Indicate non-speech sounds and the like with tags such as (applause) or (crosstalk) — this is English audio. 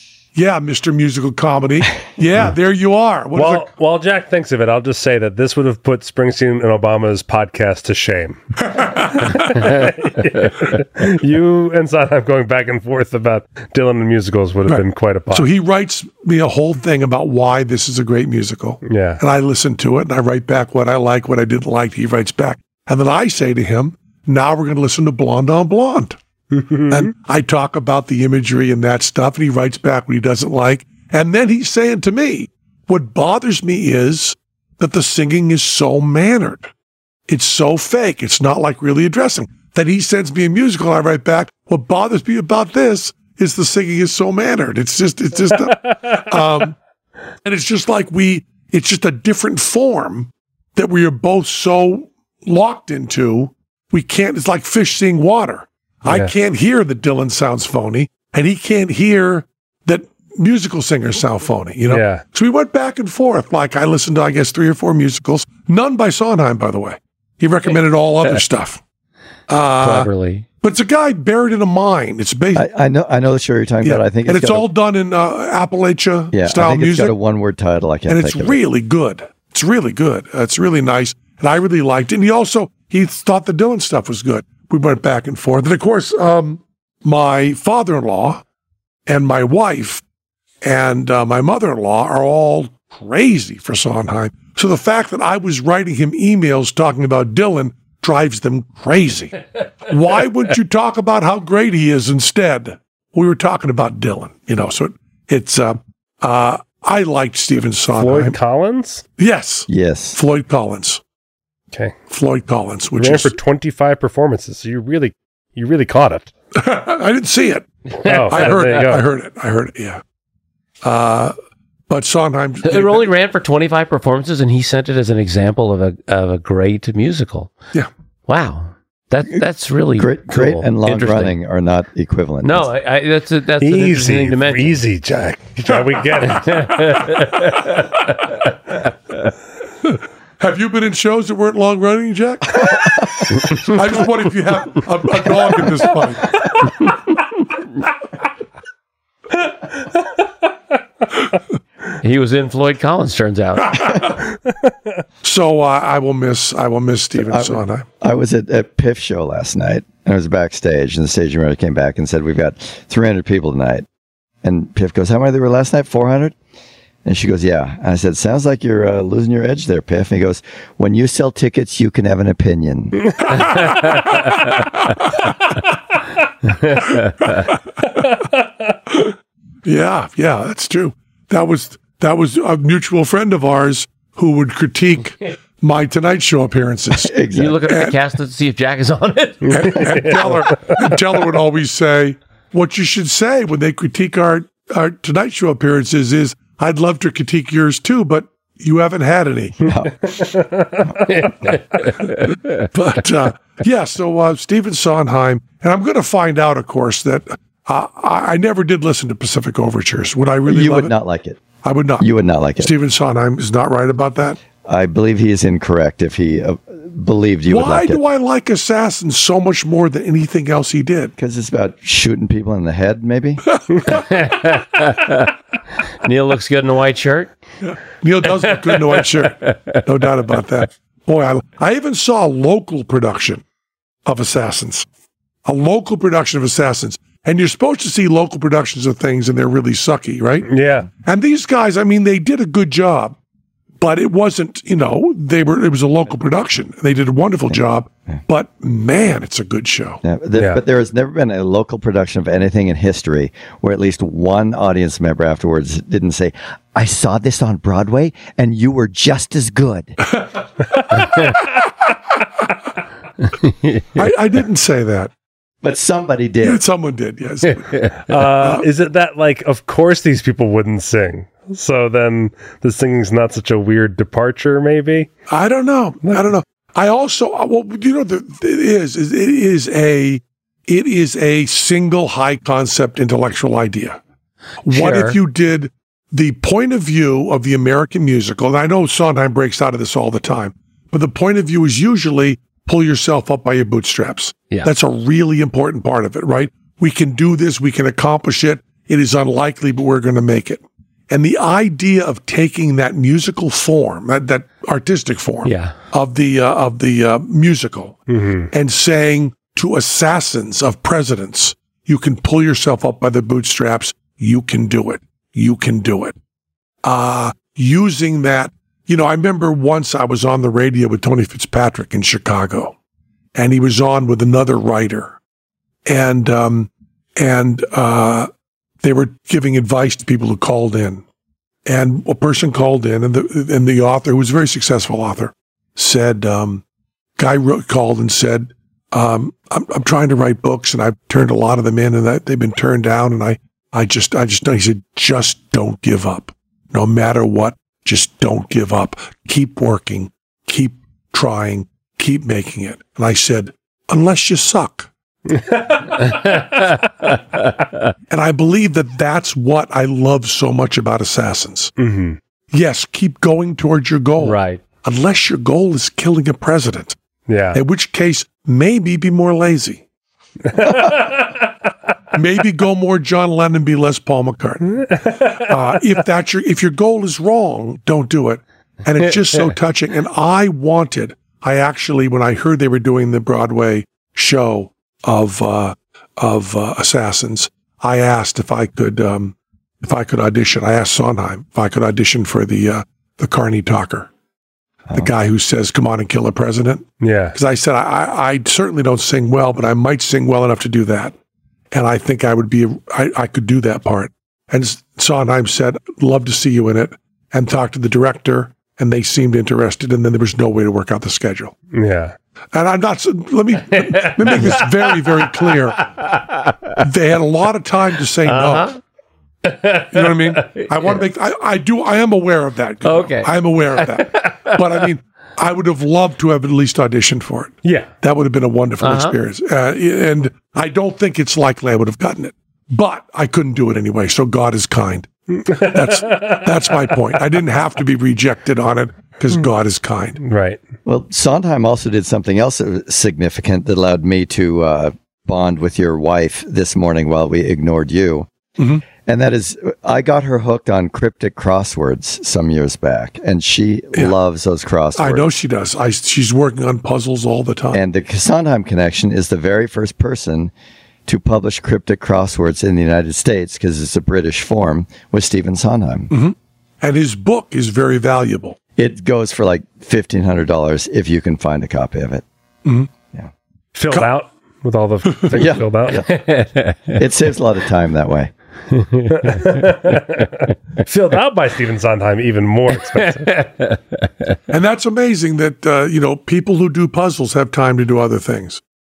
Yeah, Mr. Musical Comedy. Yeah, there you are. What is While, while Jack thinks of it, I'll just say that this would have put Springsteen and Obama's podcast to (laughs) shame. you and Sondheim going back and forth about Dylan and musicals would have been quite a it- pot. so he writes me a whole thing about why this is a great musical. yeah. And I listen to it and I write back what I like, what I didn't like. He writes back. And then I say to him, now we're going to listen to Blonde on Blonde. and I talk about the imagery and that stuff. And he writes back what he doesn't like. And then he's saying to me, what bothers me is that the singing is so mannered. It's so fake. It's not like really addressing. Then he sends me a musical. I write back, what bothers me about this is the singing is so mannered. It's just, it's just, um, and it's just like we, it's just a different form that we are both so locked into. We can't, it's like fish seeing water. I Yeah. can't hear that Dylan sounds phony, and he can't hear that musical singers sound phony, you know? Yeah. So we went back and forth. Like I listened to, I guess, three or four musicals, none by Sondheim, by the way. He recommended all other (laughs) stuff. Uh, Cleverly. but it's a guy buried in a mine. It's based, I, I know I know the show you're talking yeah. about. I think and it's it's got all a, done in uh, Appalachia yeah, I style think music it's got a one word title. I can't and it's think of it. really good. It's really good. Uh, it's really nice, and I really liked it. And he also he thought the Dylan stuff was good. We went back and forth, and of course, um, my father-in-law and my wife and uh, my mother-in-law are all crazy for Sondheim. So the fact that I was writing him emails talking about Dylan drives them crazy. Why wouldn't you talk about how great he is instead? We were talking about Dylan, you know. So it, it's uh, uh, I liked Stephen Sondheim. Floyd Collins Yes, Yes. Floyd Collins. Okay. Floyd Collins, which ran is for 25 performances. So you really, you really caught it. (laughs) I didn't see it. Oh, I heard there you it. go. I heard it. I heard it. Yeah. Uh, But Sondheim, (laughs) It only ran for 25 performances, and he sent it as an example of a of a great musical. Yeah. Wow. That that's really Great, great, cool. and long Interesting. running are not equivalent. No, I, I, that's a, that's an interesting Easy, thing to mention. easy, Jack. Yeah, we get it. have you been in shows that weren't long running, Jack? I just wonder if you have a, a dog in this fight. He was in Floyd Collins, turns (laughs) out. So uh, I will miss I will miss Steven Sondheim. I was at a Piff show last night, and I was backstage, and the stage manager came back and said, "We've got 300 people tonight." And Piff goes, "How many there were last night? 400?" And she goes, "Yeah." And I said, "Sounds like you're uh, losing your edge there, Piff." And he goes, "When you sell tickets, you can have (laughs) an opinion." Yeah, yeah, that's true. That was that was a mutual friend of ours who would critique my Tonight Show appearances. You look at the cast to see if Jack is on it. and Teller, and Teller would always say, "What you should say when they critique our our Tonight Show appearances is, I'd love to critique yours too, but you haven't had any." but uh, yeah, so uh, Stephen Sondheim, and I'm going to find out, of course, that uh, I, I never did listen to Pacific Overtures. Would I really? you love would it? not like it. I would not. You would not like it. Stephen Sondheim is not right about that. I believe he is incorrect if he uh, believed you would Why like it. do I like Assassin so much more than anything else he did? Because it's about shooting people in the head, maybe. (laughs) Neil looks good in a white shirt. Neil does look good in a white shirt. No doubt about that. Boy, I, I even saw a local production of Assassins. A local production of Assassins. And you're supposed to see local productions of things and they're really sucky, right? Yeah. And these guys, I mean, they did a good job, but it wasn't, you know, they were, it was a local production. They did a wonderful job, but man, it's a good show. Yeah, th- Yeah. But there has never been a local production of anything in history where at least one audience member afterwards didn't say, I saw this on Broadway and you were just (laughs) as good. I, I didn't say that. But somebody (laughs) did. Someone did, yes. Uh, is it that like? Of course, these people wouldn't sing. So then, the singing's not such a weird departure. Maybe. I don't know. I don't know. I also uh, well, you know, the, it is is it is a it is a single high concept intellectual idea. What Sure. if you did the point of view of the American musical? And I know Sondheim breaks out of this all the time, but the point of view is usually pull yourself up by your bootstraps. Yeah. That's a really important part of it, right? We can do this. We can accomplish it. It is unlikely, but we're going to make it. And the idea of taking that musical form, that, that artistic form, Yeah. of the uh, of the uh, musical Mm-hmm. and saying to assassins of presidents, you can pull yourself up by the bootstraps. You can do it. You can do it. Uh, using that, you know, I remember once I was on the radio with Tony Fitzpatrick in Chicago and he was on with another writer and, um, and, uh, they were giving advice to people who called in and a person called in and the, and the author who was a very successful author said, um, guy wrote, called and said, um, I'm, I'm trying to write books and I've turned a lot of them in and I, they've been turned down. And I, I just, I just, don't." he said, just don't give up. No matter what, just don't give up. Keep working, keep trying, keep making it. And I said, unless you suck. and I believe that that's what I love so much about Assassins. Mm-hmm. Yes, keep going towards your goal Right. unless your goal is killing a president, Yeah. in which case, maybe be more lazy. maybe go more John Lennon, be less Paul McCartney. Uh, if that's your if your goal is wrong, don't do it. And it's just so touching. And I wanted, I actually, when I heard they were doing the Broadway show of uh, of uh, Assassins, I asked if I could um, if I could audition. I asked Sondheim if I could audition for the uh, the Carney talker the guy who says, "Come on and kill a president." Yeah. Because I said, I, I, I certainly don't sing well, but I might sing well enough to do that, and I think I would be, I, I could do that part. And S- Sondheim said, "Love to see you in it," and talked to the director, and they seemed interested, and then there was no way to work out the schedule. Yeah. And I'm not. Let me, let me make this very, very clear. They had a lot of time to say no. You know what I mean? I want to make. I, I do. I am aware of that. Guillermo. Okay. I am aware of that. but I mean, I would have loved to have at least auditioned for it. Yeah. That would have been a wonderful Uh-huh. experience. Uh, and I don't think it's likely I would have gotten it, but I couldn't do it anyway. So God is kind. That's that's my point. I didn't have to be rejected on it because God is kind. Right. Well, Sondheim also did something else that was significant that allowed me to uh, bond with your wife this morning while we ignored you. Mhm. And that is, I got her hooked on cryptic crosswords some years back, and she Yeah. loves those crosswords. I know she does. I she's working on puzzles all the time. And the Sondheim Connection is the very first person to publish cryptic crosswords in the United States because it's a British form with Stephen Sondheim. and his book is very valuable. It goes for like fifteen hundred dollars if you can find a copy of it. Filled out with all the things Yeah. filled out. It saves a lot of time that way. Filled out by Stephen Sondheim, even more expensive. And that's amazing that uh, you know people who do puzzles have time to do other things.